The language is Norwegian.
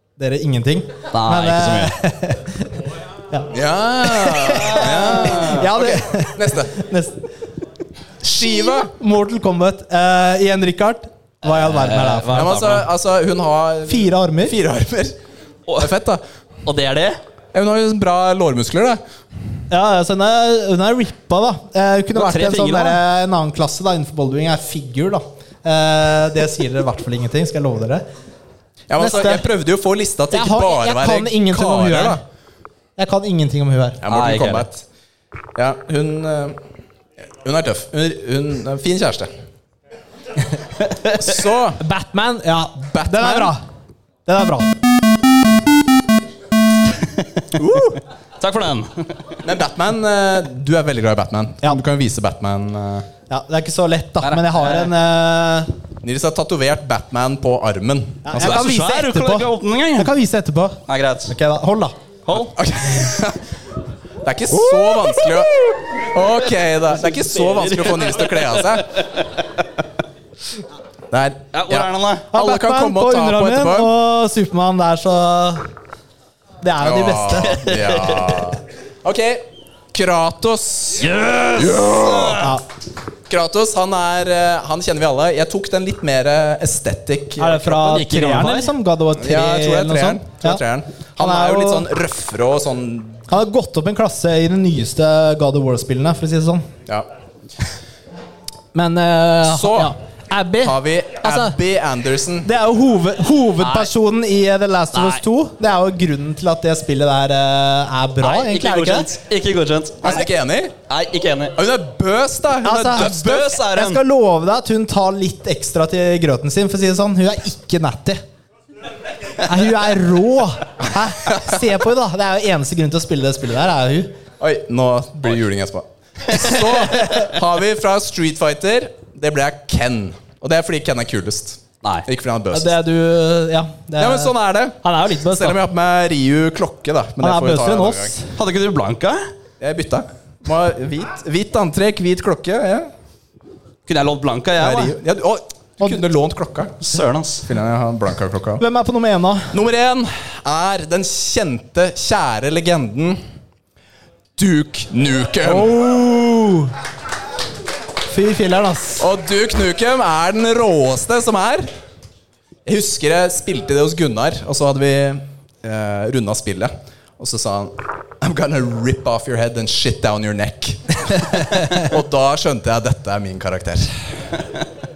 dere ingenting. Nei, ikke så mye. Ja, det, Neste. nesten. Shiva. Mortal Kombat. Eh, igjen, Richard. Hva i all verden er det her for? Ja, men altså, altså, hun har Fire armer. fire armer. Det er fett, da. Og det er det? Ja, Hun har jo sånn bra lårmuskler, da. Ja, altså, hun er, hun er rippa, da. Eh, Hun kunne har vært i tre en, sånn fingre, da. derre- en annen klasse da innenfor bouldering. er figur, da. Eh, det sier dere i hvert fall ingenting, skal jeg love dere. Ja, men altså, Neste. jeg prøvde jo å få lista til Jeg ikke har- bare jeg kan være ingenting om hun karer, her. da. Jeg kan ingenting om hun her. Ja, Mortal Nei, ikke Kombat. Ja, hun eh, Hun er tøff. Hun, hun er en fin kjæreste. Så Batman, ja. Batman. Den er bra. Den er bra. Takk for den. Men Batman, eh, du er veldig glad i Batman. Ja. Du kan jo vise Batman eh. Ja, Det er ikke så lett, da, er- men jeg har her er- en eh, Nils har tatovert Batman på armen. ja, Altså, Jeg det kan er så vise svært. svær, du kan etterpå. ikke åpne den engang. Jeg kan vise etterpå. Nei, greit. Ok, da. Hold, da. Hold. Det er ikke så vanskelig å Ok, da. Det er ikke så vanskelig å få Nils til å kle av seg. Der. Ja, hvor er den, da? Ja, Alle kan Batman komme og ta på underarmen, etterpå. Og Supermann der, så Det er jo de beste. Ja. Ok. Kratos. Ja. Kratos han er eh, Han kjenner vi alle. Jeg tok den litt mer estetikk. Er det fra Den gikk i gamle treeren, dager. liksom? God of War 3 Ja, jeg tror det eller er noe treeren. sånt? sånn? Tror det er Ja. treeren. Han er jo litt sånn røffere og sånn Han har gått opp en klasse i de nyeste God of War-spillene, for å si det sånn. Ja. Men eh, Så ja. Abby, Har vi Altså, Abby Anderson. Det er jo hoved, hovedpersonen i eh, The Last of Us Nei. 2. Det er jo grunnen til at det spillet der eh, er bra, Nei, egentlig. er ikke det ikke godkjent. det? Ikke godkjent. Er du ikke enig? Nei, ikke enig. Ja, Hun er bøs, da! Hun Altså, er dødsbøs! bøs er jeg hun. skal love deg at hun tar litt ekstra til grøten sin, for å si det sånn. Hun er ikke natty. Nei, hun er rå! Hæ? Se på henne, da. Det er jo eneste grunn til å spille det spillet der, er jo hun. Oi, nå blir det juling etterpå. Så har vi fra Street Fighter. Det ble Ken. Og det er fordi Ken er kulest. Nei. Ikke fordi han er bøsest. Det er du Ja. Det er, Ja, men sånn er det. Han er jo litt bøs, Selv om da. jeg har på meg Riu klokke, da. Han Men det er får vi ta bøsere enn en annen oss. gang. Hadde ikke du Blanca? Jeg bytta. Må ha Hvit, hvit antrekk, hvit klokke. Ja. Kunne jeg lånt Blanca, Det jeg er òg? Rio. Ja, du, å, du kunne lånt klokka. Søren, ass. Finner jeg har Blanca-klokka. Hvem er på nummer én, da? Nummer én er den kjente, kjære legenden Duke Nukem. Oh. Oh! Fy filleren, ass. Og Duke Nukem er den råeste som er. Jeg husker jeg spilte det hos Gunnar, og så hadde vi eh, runda spillet. Og så sa han I'm gonna rip off your head and shit down your neck. og da skjønte jeg at dette er min karakter.